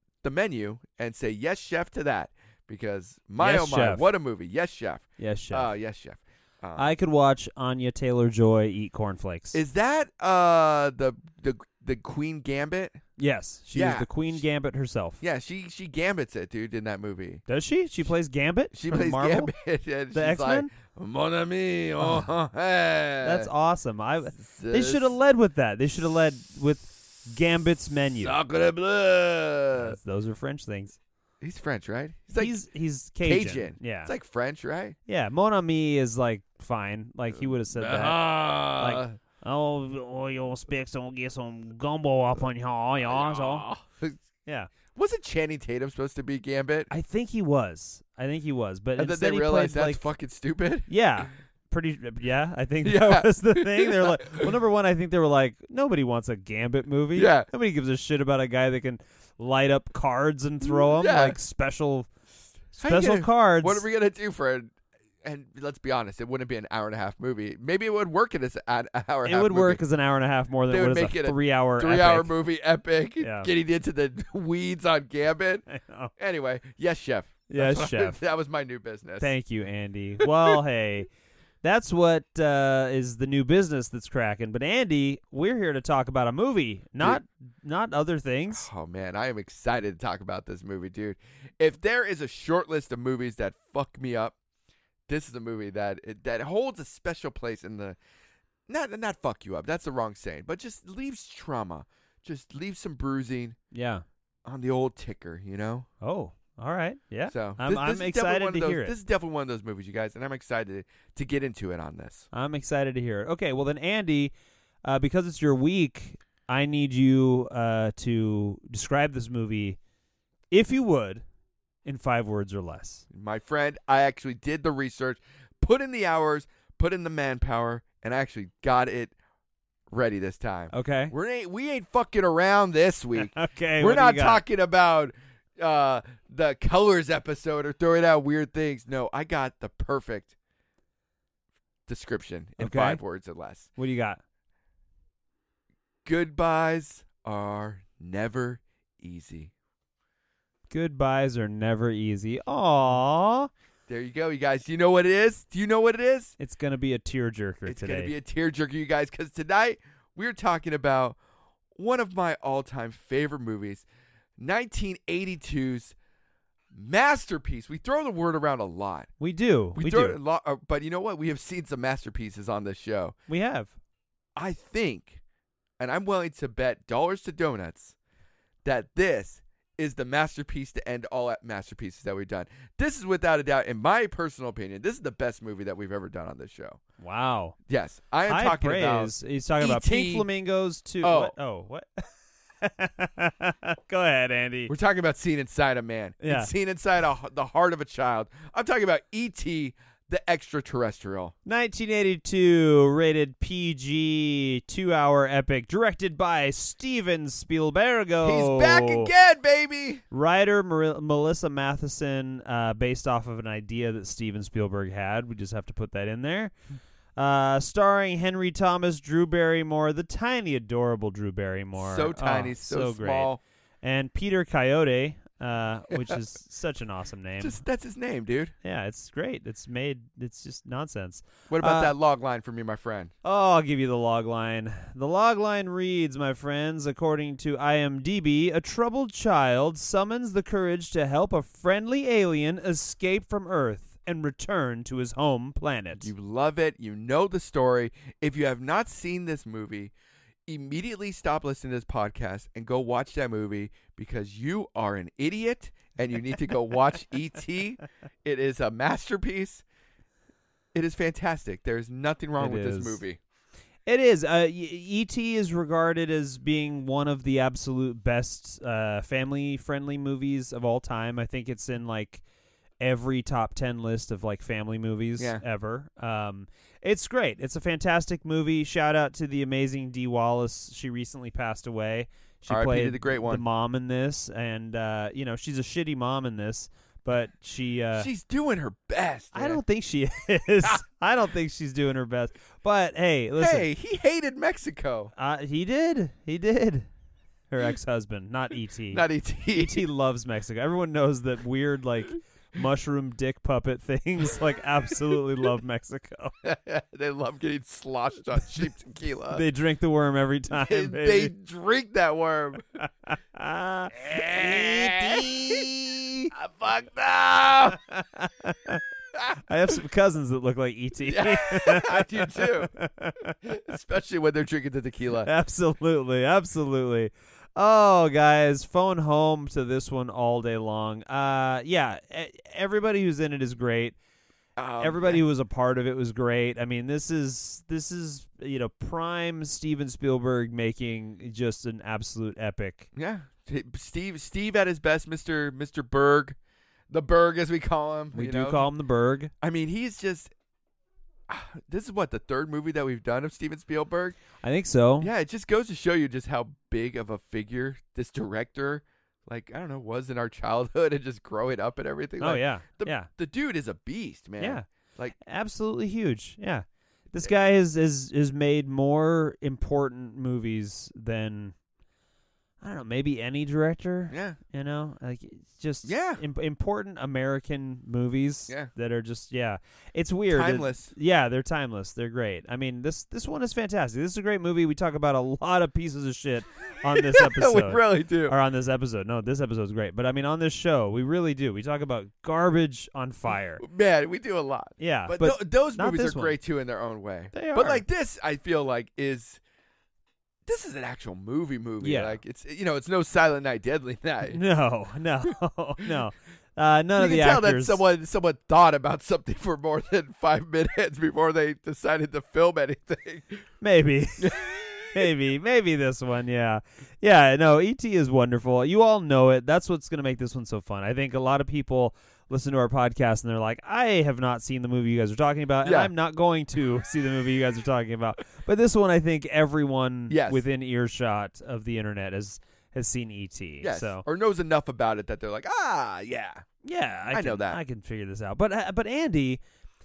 the menu and say "Yes, chef" to that because my Yes, oh my, Chef. what a movie! Yes, chef. Yes, chef. Uh, yes, chef. Um, I could watch Anya Taylor Joy eat cornflakes. is that uh, the the the Queen Gambit? yes, she Yeah. is the Queen She- Gambit herself. Yeah, she she gambits it, dude, in that movie. Does she? She plays Gambit. She from plays Marvel? Gambit. And The she's X Men. Like, Mon ami. Oh, hey. That's That's awesome. I they should have led with that. They should have led with Gambit's menu. Sacre bleu. That's- Those are French things. He's French, right? He's like he's he's Cajun. Cajun. Yeah, It's like French, right? yeah. Mon ami is like fine. Like he would have said that. Ah. Oh, oh, you specs don't get some gumbo up on y'all, y'all. so- Yeah, Wasn't Channing Tatum supposed to be Gambit? I think he was. I think he was. But And then instead they he realized played, that's like, fucking stupid. Yeah. Pretty uh, yeah, I think Yeah. that was the thing. They're like well number one, I think they were like, nobody wants a gambit movie. Yeah. Nobody gives a shit about a guy that can light up cards and throw them Mm, Yeah. like special How you special gonna- cards. What are we gonna do for an? And let's be honest, it wouldn't be an hour and a half movie. Maybe it would work in this an hour. And a it half would movie. work as an hour and a half more than They what would is make it a a three hour Three hour movie epic. Yeah. Getting into the weeds on Gambit. movie. Anyway, yes, chef. That's Yes, what I- chef. that was my new business. Thank you, Andy. Well, hey. That's what uh, is the new business that's cracking. But Andy, we're here to talk about a movie, not not other things. Oh man, I am excited to talk about this movie, dude. If there is a short list of movies that fuck me up, this is a movie that that holds a special place in the not not fuck you up. That's the wrong saying, but just leaves trauma, just leaves some bruising Yeah. on the old ticker, you know. Oh, all right. Yeah. So I'm- this, I'm this is definitely excited one of to those- hear it. This is definitely one of those movies, you guys, and I'm excited to get into it on this. I'm excited to hear it. Okay, well then, Andy, uh, because it's your week, I need you uh, to describe this movie, if you would, in five words or less. My friend, I actually did the research, put in the hours, put in the manpower, and I actually got it ready this time. Okay. We ain't we ain't fucking around this week. okay. We're what do you not got? talking about uh the colors episode or throwing out weird things. No, I got the perfect description in Okay. five words or less. What do you got? Goodbyes are never easy. Goodbyes are never easy. Aw, There you go, you guys. Do you know what it is? Do you know what it is? it's gonna be a tearjerker It's today. going to be a tearjerker, you guys, because tonight we're talking about one of my all time favorite movies, 1982's masterpiece. We throw the word around a lot. we do. We, Oh, We, throw do. it a lot, uh, but you know what? We have seen some masterpieces on this show. We have. I think, and I'm willing to bet dollars to donuts, that this is the masterpiece to end all masterpieces that we've done. This is without a doubt, in my personal opinion, this is the best movie that we've ever done on this show. Wow. Yes, I am High talking praise. about He's talking about E.T.. pink flamingos too. Oh. What? Oh, what? Go ahead, Andy. We're talking about seen inside a man. Yeah. And seen inside a, the heart of a child. I'm talking about E.T., the extraterrestrial. 1982 rated PG 2 hour epic directed by Steven Spielberg. He's back Oh. again, baby. Writer Mar- Melissa Matheson uh, based off of an idea that Steven Spielberg had. We just have to put that in there. Uh, starring Henry Thomas, Drew Barrymore, the tiny adorable Drew Barrymore. So Oh, tiny, so, great. small. And Peter Coyote uh, which is such an awesome name. Just that's his name, dude. yeah, it's great. It's made. It's just nonsense. What about Uh, that log line for me, my friend? Oh, I'll give you the log line. The log line reads, my friends, according to IMDb, a troubled child summons the courage to help a friendly alien escape from Earth and return to his home planet. You love it. You know the story. If you have not seen this movie, immediately stop listening to this podcast and go watch that movie because you are an idiot and you need to go watch E.T. It is a masterpiece. It is fantastic. There is nothing wrong It with is. this movie. It is. Uh, y- E.T. is regarded as being one of the absolute best uh, family friendly movies of all time. I think it's in like every top 10 list of like family movies Yeah. ever. Um, it's great. It's a fantastic movie. Shout out to the amazing Dee Wallace. She recently passed away. She R.I.P. to played the great the one. mom in this, and uh, you know she's a shitty mom in this, but she uh, She's doing her best. I man. don't think she is. I don't think she's doing her best. But hey, listen, Hey, he hated Mexico, uh, he did. He did. Her ex-husband, not E E.T. not E E.T. E.T. loves Mexico. Everyone knows that weird, like, mushroom dick puppet things, like, absolutely love Mexico. they love getting sloshed on cheap tequila. E They drink the worm every time. Uh, they, they baby. drink that worm. Ah. Eh. E E.T. I fucked up. I have some cousins that look like E E.T. I do too. Especially when they're drinking the tequila. absolutely, absolutely. Oh, guys, phone home to this one all day long. Uh, yeah, e- everybody who's in it is great. Um, Everybody who was a part of it was great. I mean, this is this is you know prime Steven Spielberg making just an absolute epic. Yeah. T- Steve Steve at his best, Mr. Mr. Berg. The Berg as we call him. We you do know? call him the Berg. I mean, he's just ah, this is what the third movie that we've done of Steven Spielberg. I think so. Yeah, it just goes to show you just how big of a figure this director, like I don't know, was in our childhood and just growing up and everything. Oh Like, yeah. the, yeah. the dude is a beast, man. Yeah. like- absolutely huge. Yeah. This guy has is has made more important movies than I don't know, maybe any director, yeah, you know? Like it's just Yeah. im- important American movies Yeah. that are just yeah. It's weird. It- timeless. yeah, they're timeless. They're great. I mean, this this one is fantastic. This is a great movie. We talk about a lot of pieces of shit on this episode we really do. or on this episode. No, this episode's great. But I mean, on this show, we really do. We talk about garbage on fire. Man, we do a lot. Yeah, But, tho- those not movies this are one. great too in their own way. They But are. like this, I feel like is this is an actual movie movie. Yeah. Like it's you know it's no Silent Night Deadly Night. no, no, no. Uh, none you can of the tell actors. that someone someone thought about something for more than five minutes before they decided to film anything. Maybe, maybe, maybe this one. Yeah, yeah. No, ET is wonderful. You all know it. That's what's going to make this one so fun. I think a lot of people listen to our podcast and they're like, I have not seen the movie you guys are talking about, and Yeah. I'm not going to see the movie you guys are talking about. But this one, I think everyone Yes. within earshot of the internet has has seen ET. yes, So or knows enough about it that they're like, ah, yeah, Yeah, I, I can, know that. I can figure this out. But uh, but Andy,